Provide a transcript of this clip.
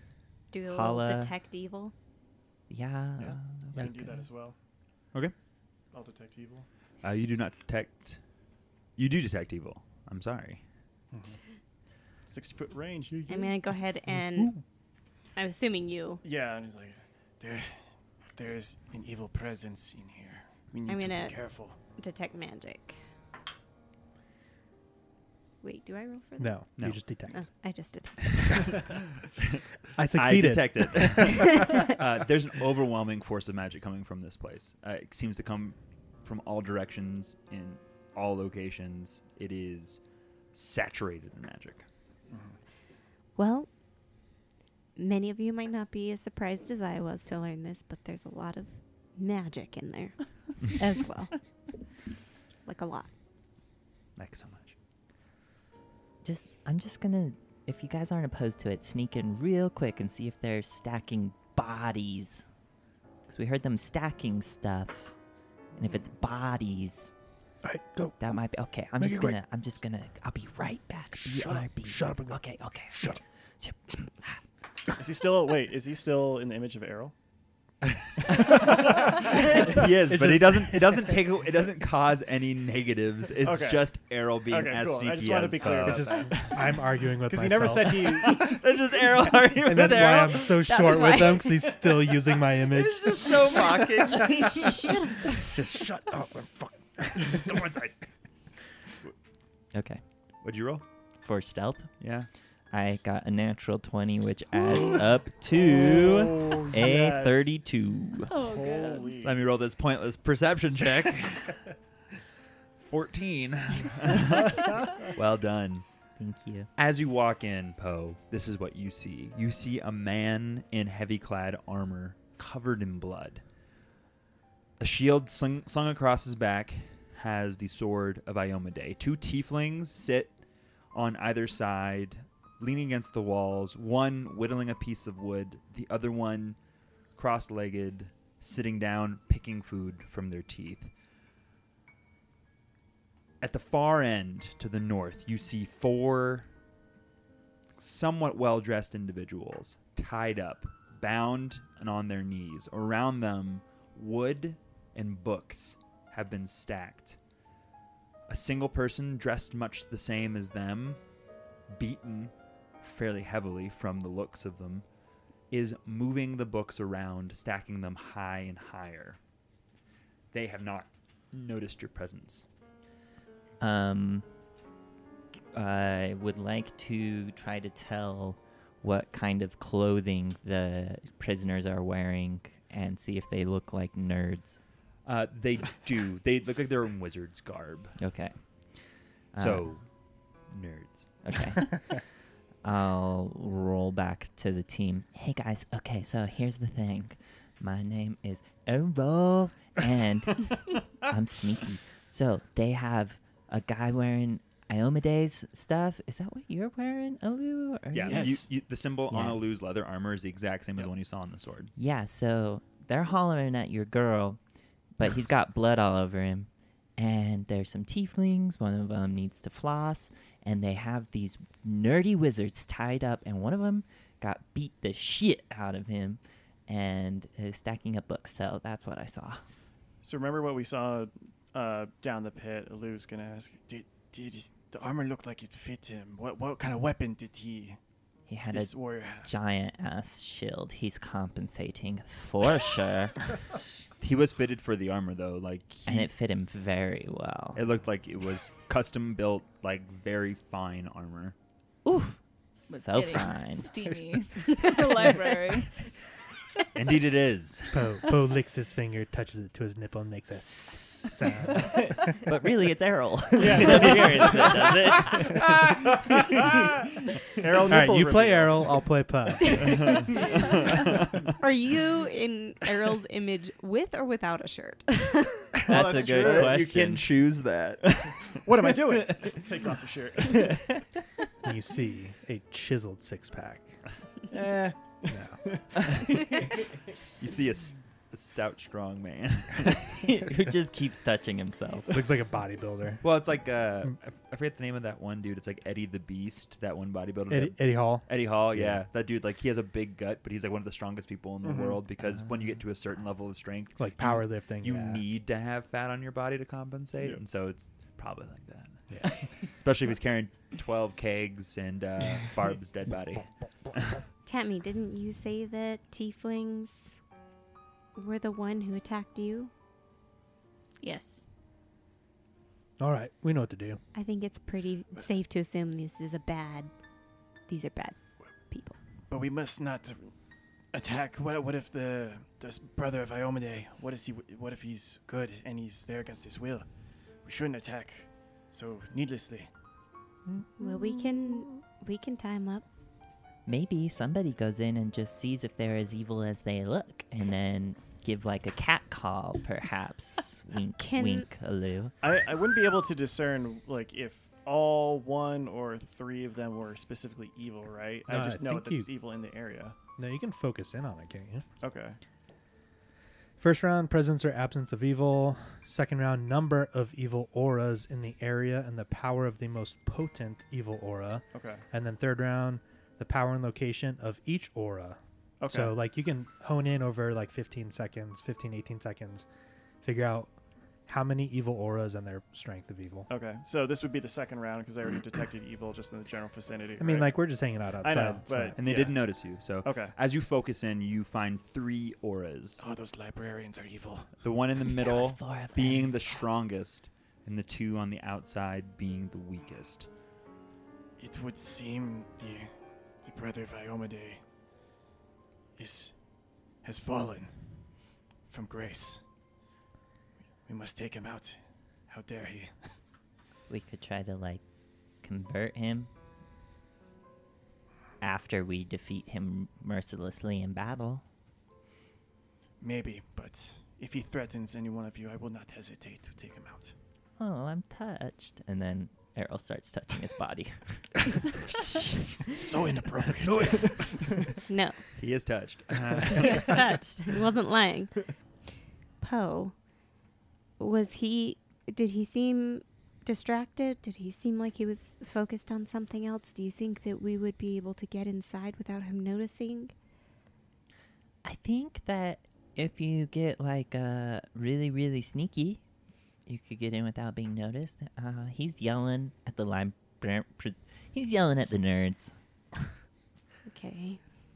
Do a little Holla. detect evil. Yeah. Yeah, uh, I like, can do that as well. Okay. I'll detect evil. Uh, you do not detect. You do detect evil. I'm sorry. 60 Mm-hmm. foot range. Yeah, I'm yeah. going to go ahead and. I'm assuming you. Yeah, and he's like, there, there is an evil presence in here. We need I'm to gonna- be careful. detect magic. Wait, do I roll for that? no, No. you just detect. Oh, I just detect. I succeeded. I detected. uh, there's an overwhelming force of magic coming from this place. Uh, it seems to come from all directions in all locations. It is saturated in magic. Mm-hmm. Well, many of you might not be as surprised as I was to learn this, but there's a lot of magic in there as well. Like a lot. Thanks so much. Just I'm just gonna if you guys aren't opposed to it, sneak in real quick and see if they're stacking bodies. Because we heard them stacking stuff. And if it's bodies, All right, go. that might be okay. I'm Make just it quick. gonna I'm just gonna I'll be right back. Shut up, BRB. shut up and go. Okay, okay. Shut up. Is he still? Wait, is he still in the image of Errol? he is, It's but it just- doesn't. It doesn't take. a- It doesn't cause any negatives. It's Okay. just Errol being Okay, as cool. I sneaky just wanted to as be clear fuck. about This is I'm arguing with Because myself. he never said he. That's just Errol. Are you and that's with why Errol? I'm so short with him because he's still using my image. It's just so mocking. Just shut up. I'm fuck. Okay. Would you roll? For stealth, Yeah. I got a natural twenty, which adds up to Oh, a yes. thirty-two. Oh, good. Holy. Let me roll this pointless perception check. 14. well done. Thank you. As you walk in, Poe, this is what you see. You see a man in heavy clad armor covered in blood. A shield slung, slung across his back has the sword of Iomade. Two tieflings sit on either side, leaning against the walls, one whittling a piece of wood, the other one cross legged, sitting down, picking food from their teeth. At the far end to the north, you see four somewhat well dressed individuals tied up, bound, and on their knees. Around them, wood and books have been stacked. A single person dressed much the same as them, beaten fairly heavily from the looks of them, is moving the books around, stacking them high and higher. They have not noticed your presence. Um, I would like to try to tell what kind of clothing the prisoners are wearing and see if they look like nerds. Uh, they do. They look like they're in wizard's garb. Okay. Uh, So, nerds. Okay. Um, I'll roll back to the team. Hey guys, okay, so here's the thing. My name is Errol, and I'm sneaky. So they have a guy wearing Iomede's stuff. Is that what you're wearing, Alu? Are Yeah, you- you, Yes. you, the symbol on Yeah. Alu's leather armor is the exact same as the one you saw on the sword. Yeah, so they're hollering at your girl, but he's got blood all over him. And there's some tieflings, one of them needs to floss, and they have these nerdy wizards tied up, and one of them got beat the shit out of him and is stacking up books, so that's what I saw. So remember what we saw uh, down the pit. Alu's gonna ask, did did the armor look like it fit him? What what kind of weapon did he He had this a warrior have? giant ass shield. He's compensating for sure, He was fitted for the armor though, like and he- it fit him very well. it looked like it was custom built, like very fine armor. Ooh, was so getting fine. Steamy in the library. Indeed, it is. Poe Poe licks his finger, touches it to his nipple, and makes a s- sound. but really, it's Errol. Yeah. It's not yours that does it. Errol All right, nipple you play reveal. Errol, I'll play Poe. Are you in Errol's image with or without a shirt? That's, that's a good true. You question. choose that. What am I doing? Takes off the shirt. And you see a chiseled six pack. eh, No. you see a, s- a stout, strong man. who just keeps touching himself. Looks like a bodybuilder. well, it's like uh, I, f- I forget the name of that one dude. It's like Eddie the Beast, that one bodybuilder. Eddie, that- Eddie Hall. Eddie Hall, yeah. Yeah. that dude. Like he has a big gut, but he's like one of the strongest people in the Mm-hmm. world because when you get to a certain level of strength, Like powerlifting. you Ah. yeah. need to have fat on your body to compensate, Yep. and so it's probably like that. Yeah. Especially if he's carrying twelve kegs and uh, Barb's dead body. Tammy, didn't you say that tieflings were the one who attacked you? yes. All right, we know what to do. I think it's pretty safe to assume this is a bad. These are bad people. but we must not attack. What what if the this brother of Iomade? What is he? What if he's good and he's there against his will? We shouldn't attack so needlessly. Well, we can we can tie him up. Maybe somebody goes in and just sees if they're as evil as they look, and then give like a cat call, perhaps. wink, Can- wink, aloo. I, I wouldn't be able to discern like if all one or three of them were specifically evil, right? No, I just Uh, I know think that you- it's evil in the area. No, you can focus in on it, can't you? Okay. First round, presence or absence of evil. Second round, number of evil auras in the area and the power of the most potent evil aura. Okay. And then third round, the power and location of each aura. Okay. So, like, you can hone in over like 15 seconds, 15, 18 seconds, figure out how many evil auras and their strength of evil. okay. So this would be the second round because I already detected evil just in the general vicinity. I mean, right? like, we're just hanging out outside. know, It's but- not- And they Yeah. didn't notice you. So Okay. as you focus in, you find three auras. Oh, those librarians are evil. The one in the middle four of being the strongest, and the two on the outside being the weakest. It would seem the the brother of Iomade is has fallen from grace. We must take him out. How dare he? We could try to like convert him after we defeat him mercilessly in battle. Maybe, but if he threatens any one of you, I will not hesitate to take him out. Oh, I'm touched. And then Errol starts touching his body. So inappropriate. No, He is touched. uh-huh. he was touched. He wasn't lying. Poe, was he? Did he seem distracted? Did he seem like he was focused on something else? Do you think that we would be able to get inside without him noticing? I think that if you get like uh, really, really sneaky, you could get in without being noticed. Uh, he's yelling at the lib- br- pr- He's yelling at the nerds. Okay.